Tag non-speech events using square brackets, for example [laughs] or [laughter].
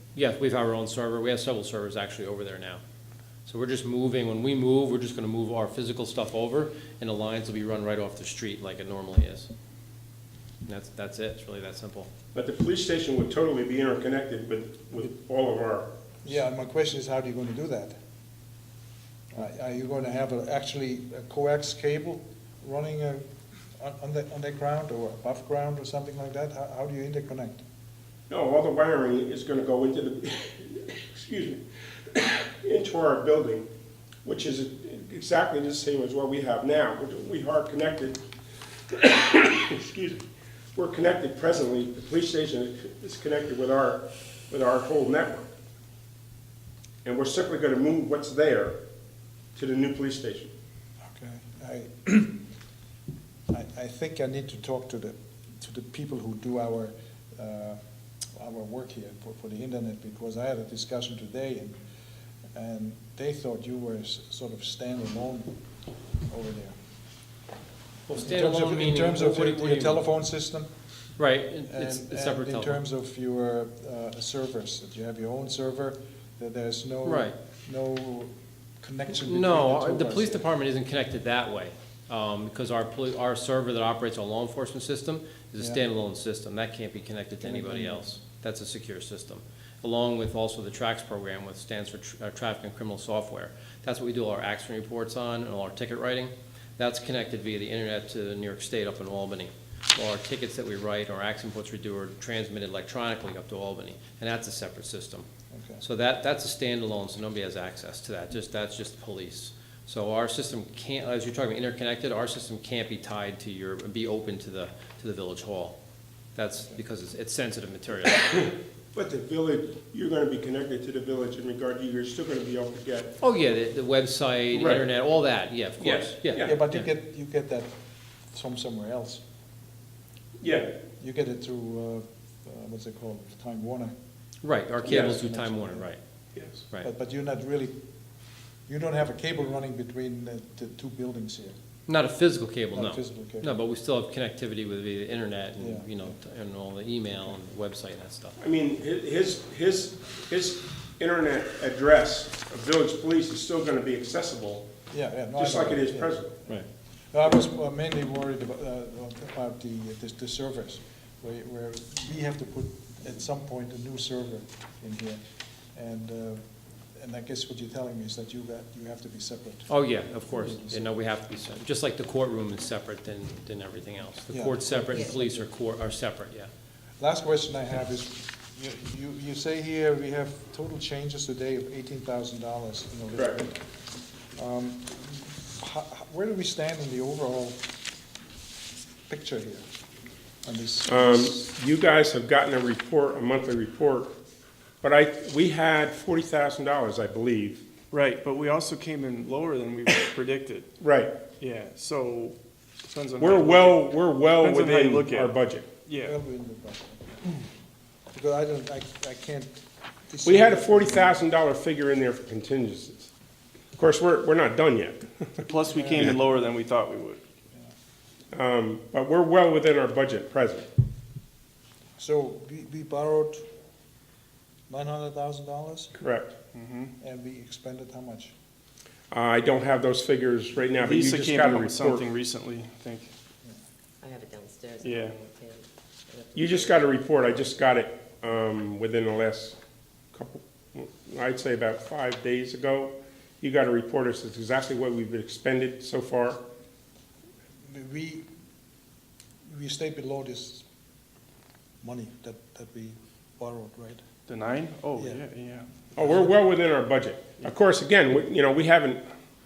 Yeah, we have our own server, we have several servers actually over there now. So we're just moving, when we move, we're just gonna move our physical stuff over, and the lines will be run right off the street like it normally is. And that's, that's it, it's really that simple. But the police station would totally be interconnected with, with all of our, Yeah, and my question is, how are you gonna do that? Are- Are you gonna have a- actually a coax cable running uh, on on the, on the ground or above ground or something like that? How how do you interconnect? no, all the wiring is gonna go into the, [coughs] excuse me, [coughs] into our building, which is exactly the same as what we have now. We are connected, [coughs] excuse me, we're connected presently, the police station is connected with our, with our whole network. And we're simply gonna move what's there to the new police station. Okay, I, I, [clears throat] I think I need to talk to the, to the people who do our, uh, our work here for, for the internet, because I had a discussion today, and, and they thought you were s- sort of standalone over there. Well, In terms of- standalone meaning, In terms of what do you- your what do your you- telephone system? Right, it- it's and- a separate And in telephone. terms of your uh, servers, that you have your own server, that there's no. Right. No connection between the two of us. No, the police department isn't connected that way, um, because our poli, our server that operates our law enforcement system is a Yeah. standalone system, that can't be connected to anybody Mhm. else. That's a secure system, along with also the TRAX program, which stands for tr- uh, Traffic and Criminal Software. That's what we do all our accident reports on and all our ticket writing. That's connected via the internet to New York State up in Albany. All our tickets that we write, our accident reports we do are transmitted electronically up to Albany, and that's a separate system. Okay. So that, that's a standalone, so nobody has access to that, just, that's just police. So our system can't, as you're talking about interconnected, our system can't be tied to your, be open to the, to the village hall. That's because it's, it's sensitive [coughs] material. But the village, you're gonna be connected to the village in regard to, you're still gonna be able to get Oh, yeah, the, the website, Right. internet, all that, yeah, of Yeah, course, yeah. Yeah, but you get, you get that from somewhere else. Yeah, You get it through, uh, uh, what's it called, Time Warner. Right, our cables Yeah. do Time Warner, right, yes. right. But, but you're not really, you don't have a cable running between the, the two buildings here. Not a physical cable, no. Not physical cable. No, but we still have connectivity with the internet Yeah. and, you know, and all the email and website and that stuff. I mean, hi- his, his, his internet address of village police is still gonna be accessible, Yeah, yeah. no, I just know like it that, is yeah. presently. Right. No, I was uh, mainly worried about, uh, about the, the the servers, where, where we have to put at some point a new server in here. And, uh, and I guess what you're telling me is that you got, you have to be separate. Oh, yeah, of course. You know, we have to be, separate. just like the courtroom is separate than, than everything else. The Yeah. court's separate and police are court, are separate, yeah. Last question I have is, you, you, you say here we have total changes today of eighteen thousand dollars in Elizabeth. Um, ho- ho- Where do we stand in the overall picture here on this? Um, you guys have gotten a report, a monthly report, but I, we had forty thousand dollars, I believe. Right, but we also came in lower than we [coughs] predicted, Right, yeah, so, depends on. how we're you look well, we're well Depends on how you within look at our it. budget. at it. [laughs] Yeah, Well, we in the budget. Because I don't, I, I can't. We had a forty thousand dollar figure in there for contingencies. Of course, we're, we're not done yet, plus we came in lower than we thought we would. um, but we're well within our budget present. So we, we borrowed nine hundred thousand dollars Correct. and we expended how much? I don't have those figures right now, but you Lisa just came got a in with something report. recently, I think. I have it downstairs. Yeah. You just got a report, I just got it, um, within the last couple, I'd say about five days ago. You got a report, it's exactly what we've expended so far. We, we stayed below this money that, that we borrowed, right? The nine? Oh, Yeah. yeah, yeah. Oh, we're well within our budget. Of course, again, we- you know, we haven't,